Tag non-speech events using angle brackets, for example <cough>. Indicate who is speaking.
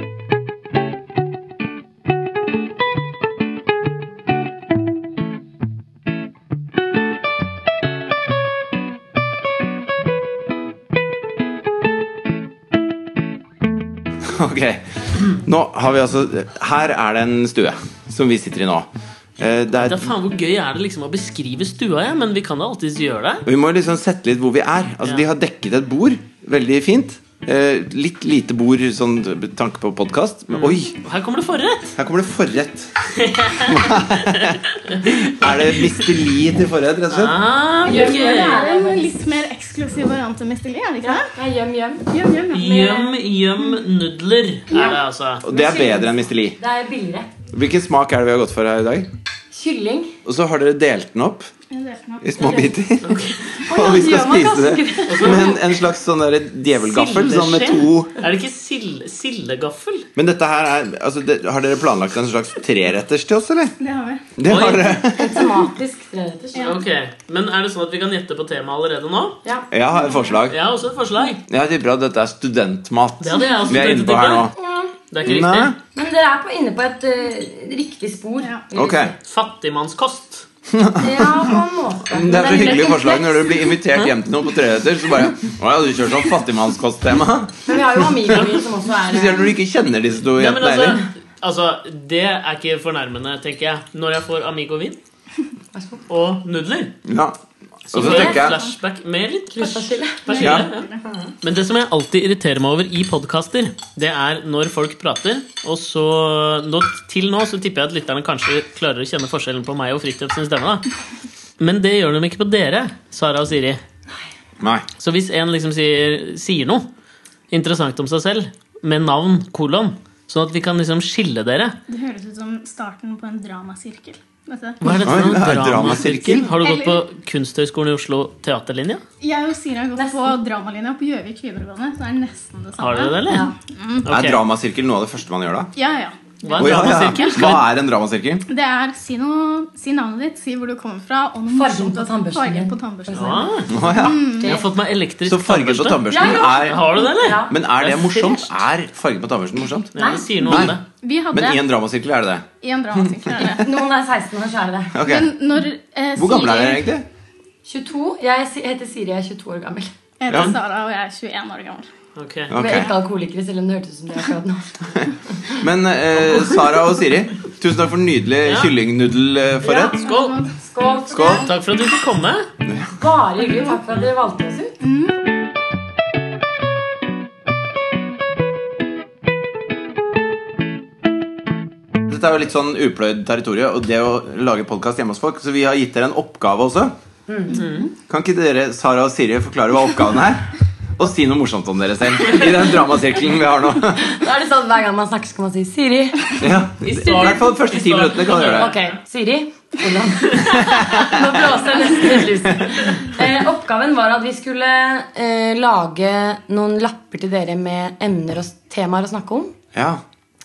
Speaker 1: Ok, nå har vi altså Her er det en stue som vi sitter i nå. Eh, Det
Speaker 2: Da
Speaker 1: er,
Speaker 2: faen, Hvor gøy er det liksom å beskrive stua, ja? men vi kan da alltids gjøre det.
Speaker 1: vi må liksom sette litt hvor vi er. Altså,
Speaker 2: Ja.
Speaker 1: De har dekket et bord. Veldig fint. Eh, Litt lite bord sånn med tanke på podkast.
Speaker 2: Mm.
Speaker 1: Men oi,
Speaker 2: Her kommer det forrett!
Speaker 1: her kommer det forrett. <laughs> er det misteli til forrett, rett og slett?
Speaker 2: Ah, gøy.
Speaker 3: Det er en litt mer eksklusiv variant av Misteli, er det ikke det?
Speaker 4: Nei, gjem, gjem.
Speaker 3: Gjøm, gjøm, ja.
Speaker 2: Gjøm, gjøm nudler er det, altså.
Speaker 1: Og det er bedre enn misteli.
Speaker 4: Det er billigere.
Speaker 1: Hvilken smak er det vi har gått for her i dag?
Speaker 4: Kylling.
Speaker 1: Og så har dere delt den opp
Speaker 3: En del som har-
Speaker 1: i små biter. <laughs>
Speaker 4: ja,
Speaker 1: Og vi skal
Speaker 4: gjør man
Speaker 1: spise det med en, en slags sånn der djevelgaffel. Sånn med
Speaker 2: Sildeskje?
Speaker 1: to
Speaker 2: Er det ikke sild- sildegaffel?
Speaker 1: Men dette her er, altså, det, Har dere planlagt en slags treretters til oss, eller?
Speaker 3: Det har vi.
Speaker 1: Det
Speaker 2: Oi.
Speaker 1: har dere.
Speaker 4: En tematisk treretters.
Speaker 2: Ok, Men er det sånn at vi kan gjette på temaet allerede nå?
Speaker 4: Ja.
Speaker 1: Jeg har et forslag.
Speaker 2: Jeg har også et forslag.
Speaker 1: Jeg tipper at dette er studentmat.
Speaker 2: Det altså hadde jeg også
Speaker 1: Vi er
Speaker 2: tenkt å
Speaker 1: inne på her nå.
Speaker 2: tippe. Det er ikke
Speaker 1: Nei.
Speaker 2: riktig.
Speaker 4: Men dere er på, inne på et eh, riktig spor.
Speaker 3: Ja.
Speaker 4: vil jeg
Speaker 1: Ok.
Speaker 4: si.
Speaker 2: Fattigmannskost.
Speaker 4: Ja, på en måte.
Speaker 1: Det er så
Speaker 4: Men
Speaker 1: hyggelig
Speaker 4: veldig
Speaker 1: forslag
Speaker 4: kompleks.
Speaker 1: når du blir invitert hjem til noen på trehøyder. Så bare Å ja, du kjører sånn fattigmannskosttema.
Speaker 4: Men vi har jo Amigo-bil som også er eh,
Speaker 1: Spesielt når du ikke kjenner disse to
Speaker 2: Ja, men
Speaker 1: jentene
Speaker 2: altså,
Speaker 1: heller.
Speaker 2: altså, det er ikke fornærmende, tenker jeg. Når jeg får Amigo-vin og nudler,
Speaker 1: Ja.
Speaker 2: så
Speaker 1: Og så
Speaker 2: får jeg
Speaker 1: tenker jeg
Speaker 2: flashback med litt
Speaker 4: Persille.
Speaker 2: persille. Ja. Men det som jeg alltid irriterer meg over i podkaster, det er når folk prater, og så nå, Til nå så tipper jeg at lytterne kanskje klarer å kjenne forskjellen på meg og Fridtjof sin stemme, da. Men det gjør de ikke på dere, Sara og Siri.
Speaker 1: Nei.
Speaker 2: Så hvis en liksom sier, sier noe interessant om seg selv med navn kolon, sånn at vi kan liksom skille dere
Speaker 3: Det høres ut som starten på en dramasirkel. Vet du?
Speaker 2: Hva er dette
Speaker 1: Oi,
Speaker 2: for
Speaker 1: det er
Speaker 2: noe? Dramasirkel?
Speaker 1: dramasirkel.
Speaker 2: Har du gått på Kunsthøgskolen i Oslo teaterlinje?
Speaker 3: Jeg og Siri har gått
Speaker 4: Nesten.
Speaker 3: på dramalinja på Gjøvik videregående. Så det er nesten det samme.
Speaker 2: Har dere det, eller?
Speaker 4: Ja.
Speaker 2: Ok.
Speaker 1: Er dramasirkel noe av det første man gjør da?
Speaker 3: Ja, ja.
Speaker 2: Hva
Speaker 1: Å,
Speaker 2: er
Speaker 1: ja, ja.
Speaker 2: dramasirkel?
Speaker 1: Hva
Speaker 2: Skal vi-
Speaker 1: er en dramasirkel?
Speaker 3: Det er si, noe, si navnet ditt, si hvor du kommer fra, og noe
Speaker 4: Fargen
Speaker 3: morsomt
Speaker 4: på
Speaker 3: at-
Speaker 4: tannbørsten
Speaker 3: fargen
Speaker 4: din.
Speaker 3: på tannbørsten.
Speaker 2: Ah,
Speaker 1: Å, ja.
Speaker 2: jeg har fått meg elektrisk
Speaker 1: Så fargen på
Speaker 2: tannbørste.
Speaker 1: tannbørsten er
Speaker 2: Har du det, eller?
Speaker 4: Mm. Ja.
Speaker 1: Men er det
Speaker 2: Det er
Speaker 1: morsomt? Er fargen på tannbørsten morsomt?
Speaker 2: Ja, det sier noe om
Speaker 1: Nei.
Speaker 2: det.
Speaker 3: Vi hadde
Speaker 1: Men i en dramasirkel er det det.
Speaker 3: en dramasirkel. er det.
Speaker 4: Noen er 16 år, så er det
Speaker 1: <laughs>
Speaker 4: det.
Speaker 1: Ok.
Speaker 3: Men når eh,
Speaker 1: Hvor gamle er dere egentlig?
Speaker 3: Siri,
Speaker 4: 22. Jeg si- heter Siri, jeg er 22 år gammel.
Speaker 3: eh,
Speaker 1: Ja.
Speaker 3: Sara og jeg er 21 år gammel.
Speaker 2: Ok.
Speaker 4: Vi
Speaker 1: Ok.
Speaker 4: er ikke alkoholikere, selv om det hørtes ut som det akkurat nå.
Speaker 1: Men eh, Sara og Siri, tusen takk for nydelig
Speaker 2: Ja.
Speaker 1: kyllingnudelforrett.
Speaker 2: Skål!
Speaker 4: Skål.
Speaker 1: eh, Skål.
Speaker 2: Takk for at du fikk komme.
Speaker 4: Bare hyggelig. Takk for at dere valgte oss ut.
Speaker 1: Dette er jo litt sånn upløyd territorium, og det å lage podkast hjemme hos folk. Så vi har gitt dere en oppgave også. Kan ikke dere, Sara og Siri, forklare hva oppgaven er? Og si noe morsomt om dere selv i den dramasirkelen vi har nå.
Speaker 4: Da er det sånn Hver gang man snakker, skal man si Siri.
Speaker 1: Ja. I hvert fall de første ti minuttene kan dere gjøre Sånn det.
Speaker 4: Ok, Siri. Hvordan? <laughs> Nå blåser jeg nesten helt lus. Eh, oppgaven var at vi skulle eh, lage noen lapper til dere med emner og s- temaer å snakke om.
Speaker 1: Ja.